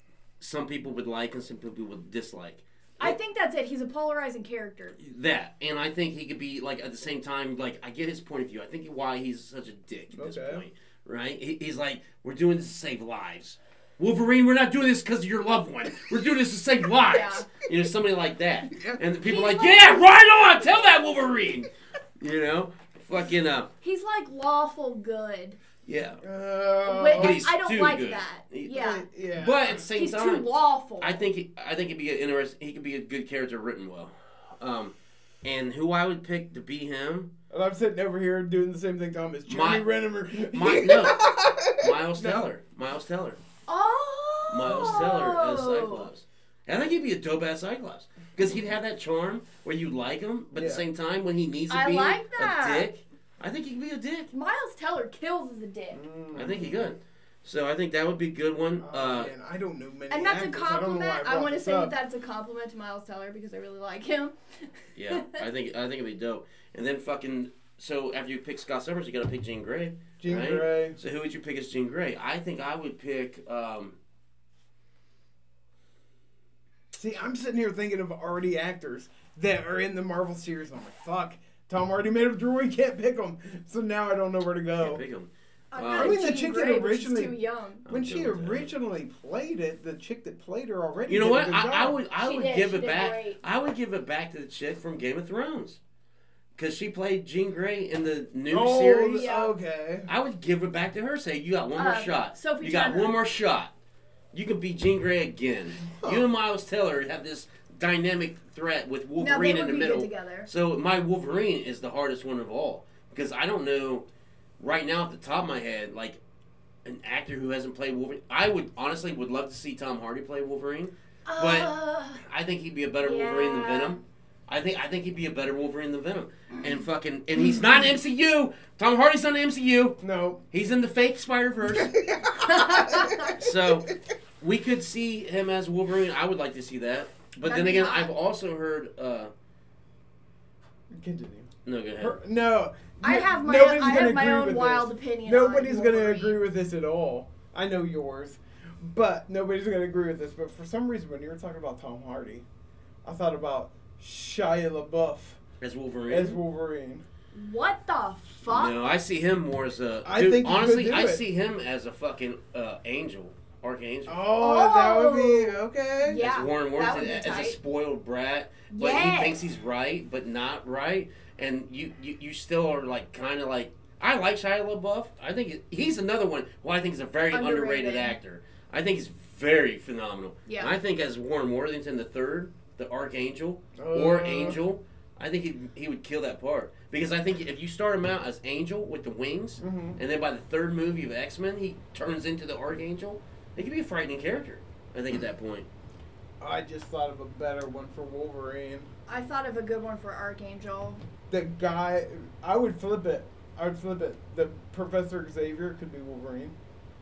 some people would like and some people would dislike. I think that's it. He's a polarizing character. That, and I think he could be like at the same time. Like I get his point of view. I think why he's such a dick at this Okay. point, right? He, he's like, we're doing this to save lives. Wolverine, we're not doing this because of your loved one. We're doing this to save lives. You know, somebody like that. And the people He's like, like- yeah, right on. Tell that Wolverine. you know, fucking uh, He's like lawful good. yeah. Uh, Wait, But he's I don't too like good. that. He- Yeah. yeah. But at the same He's time, too lawful. I think he- I think it'd be an interest. He could be a good character written well. Um, and who I would pick to be him? And I'm sitting over here doing the same thing Tom is. My- Jeremy Renner. My, no, Miles Teller. Miles Teller. oh. Miles Teller as Cyclops. And I think he'd be a dope ass Cyclops because he'd have that charm where you like him, but at Yeah. the same time when he needs to I be like that. a dick, I think he could be a dick. Miles Teller kills as a dick. Mm, I think he could. So I think that would be a good one. Uh, Oh, Man, I don't know many. And that's a actors. I don't know why compliment. I, brought want to this say up. that that's a compliment to Miles Teller because I really like him. yeah, I think I think it'd be dope. And then fucking so after you pick Scott Summers, you gotta pick Jean Grey. Jean right? Grey. So who would you pick as Jean Grey? I think I would pick. Um, See, I'm sitting here thinking of already actors that are in the Marvel series. and I'm like, fuck. Tom already made up Drew. We can't pick him. So now I don't know where to go. can't pick him. I've Wow. got I mean, the Jean chick that Grey, but she's originally- too young. When I'm she good with that. originally played it, the chick that played her already. You know did a what? good job. I, I would. I She would did, give she it did back. great. I would give it back to the chick from Game of Thrones, because she played Jean Grey in the new Oh, series. yeah. okay. I would give it back to her. Say you got one more Uh, shot. Sophie you got Turner. one more shot. You could be Jean Grey again. You and Miles Teller have this dynamic threat with Now they Wolverine in would the be middle. good together. So my Wolverine is the hardest one of all because I don't know right now at the top of my head like an actor who hasn't played Wolverine. I would honestly would love to see Tom Hardy play Wolverine. But- Uh, I think he'd be a better Yeah. Wolverine than Venom. I think I think he'd be a better Wolverine than Venom. Mm. And fucking and he's not in MCU. Tom Hardy's not in MCU. No. He's in the fake Spider Verse. so we could see him as Wolverine. I would like to see that. But That'd then be again, hot. I've also heard. Uh, Continue. no, go ahead. Her- no. I No- have my nobody's own, I gonna have my agree own with wild this. opinion. Nobody's on going to Wolverine. agree with this at all. I know yours, but nobody's going to agree with this. But for some reason, when you were talking about Tom Hardy, I thought about Shia LaBeouf As Wolverine. as Wolverine. What the fuck? No, I see him more as a. I dude, think he could honestly, do I it. see him as a fucking uh, angel, archangel. Oh, that would be Oh. okay. Yeah. as Warren that would Worthington be as a tight. spoiled brat, but Yes. he thinks he's right, but not right, and you you, you still are like kind of like I like Shia LaBeouf. I think he- he's another one who I think is a very underrated, Underrated. actor. I think he's very phenomenal. Yeah. And I think as Warren Worthington the third, the Archangel or Uh. Angel, I think he he would kill that part because I think if you start him out as Angel with the wings, Mhm. and then by the third movie of X Men, he turns into the Archangel. It could be a frightening character. I think at that point. I just thought of a better one for Wolverine. I thought of a good one for Archangel. The guy, I would flip it. I would flip it. The Professor Xavier could be Wolverine.